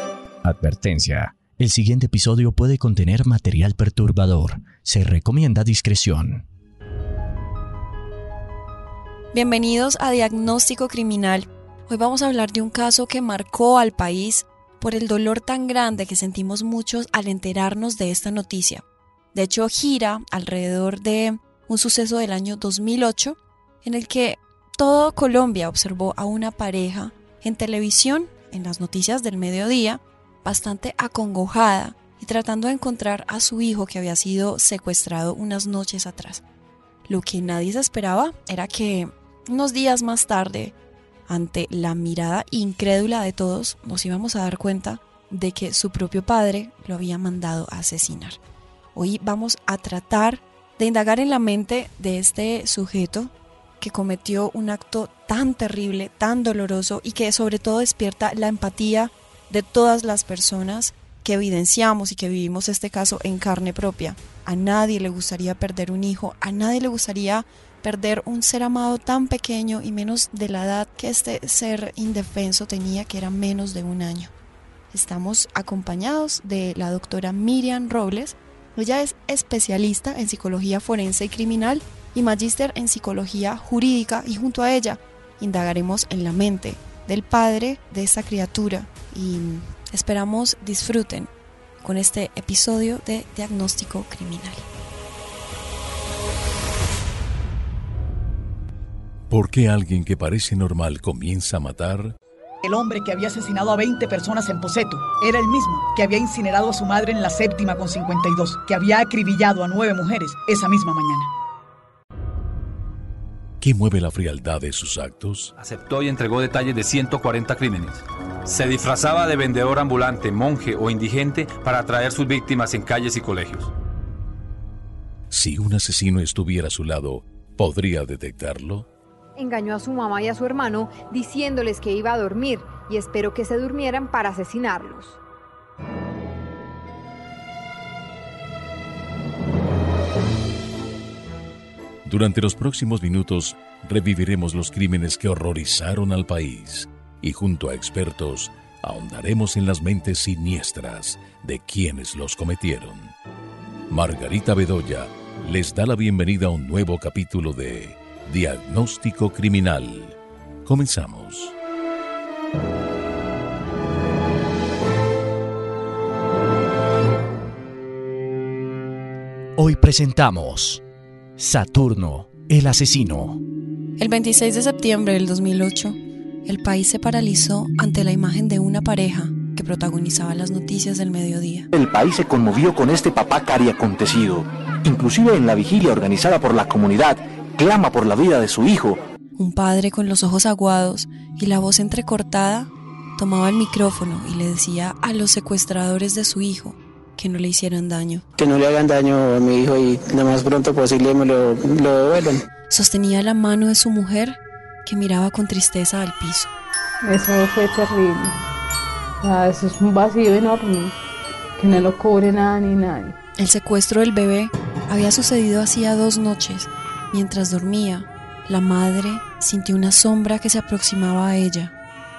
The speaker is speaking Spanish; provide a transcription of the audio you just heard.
Advertencia. El siguiente episodio puede contener material perturbador. Se recomienda discreción. Bienvenidos a Diagnóstico Criminal. Hoy vamos a hablar de un caso que marcó al país por el dolor tan grande que sentimos muchos al enterarnos de esta noticia. De hecho, gira alrededor de un suceso del año 2008 en el que todo Colombia observó a una pareja en televisión, en las noticias del mediodía, bastante acongojada y tratando de encontrar a su hijo que había sido secuestrado unas noches atrás. Lo que nadie se esperaba era que unos días más tarde, ante la mirada incrédula de todos, nos íbamos a dar cuenta de que su propio padre lo había mandado a asesinar. Hoy vamos a tratar de indagar en la mente de este sujeto que cometió un acto tan terrible, tan doloroso y que sobre todo despierta la empatía de todas las personas que evidenciamos y que vivimos este caso en carne propia. A nadie le gustaría perder un hijo, a nadie le gustaría perder un ser amado tan pequeño y menos de la edad que este ser indefenso tenía, que era menos de un año. Estamos acompañados de la doctora Miriam Robles. Ella es especialista en psicología forense y criminal y magíster en psicología jurídica y junto a ella indagaremos en la mente del padre de esta criatura y esperamos disfruten con este episodio de Diagnóstico Criminal. ¿Por qué alguien que parece normal comienza a matar? El hombre que había asesinado a 20 personas en Poseto era el mismo que había incinerado a su madre en la séptima con 52, que había acribillado a nueve mujeres esa misma mañana. ¿Qué mueve la frialdad de sus actos? Aceptó y entregó detalles de 140 crímenes. Se disfrazaba de vendedor ambulante, monje o indigente para atraer sus víctimas en calles y colegios. Si un asesino estuviera a su lado, ¿podría detectarlo? Engañó a su mamá y a su hermano diciéndoles que iba a dormir y esperó que se durmieran para asesinarlos. Durante los próximos minutos reviviremos los crímenes que horrorizaron al país y junto a expertos ahondaremos en las mentes siniestras de quienes los cometieron. Margarita Bedoya les da la bienvenida a un nuevo capítulo de Diagnóstico Criminal. Comenzamos. Hoy presentamos Saturno, el asesino. El 26 de septiembre del 2008, el país se paralizó ante la imagen de una pareja que protagonizaba las noticias del mediodía. El país se conmovió con este papá cari acontecido. Inclusive en la vigilia organizada por la comunidad, clama por la vida de su hijo. Un padre con los ojos aguados y la voz entrecortada tomaba el micrófono y le decía a los secuestradores de su hijo que no le hicieran daño. Que no le hagan daño a mi hijo y lo más pronto posible me lo, lo devuelvan. Sostenía la mano de su mujer que miraba con tristeza al piso. Eso fue terrible. Sea, eso es un vacío enorme que no lo cubre nada ni nadie. El secuestro del bebé había sucedido hacía dos noches. Mientras dormía, la madre sintió una sombra que se aproximaba a ella.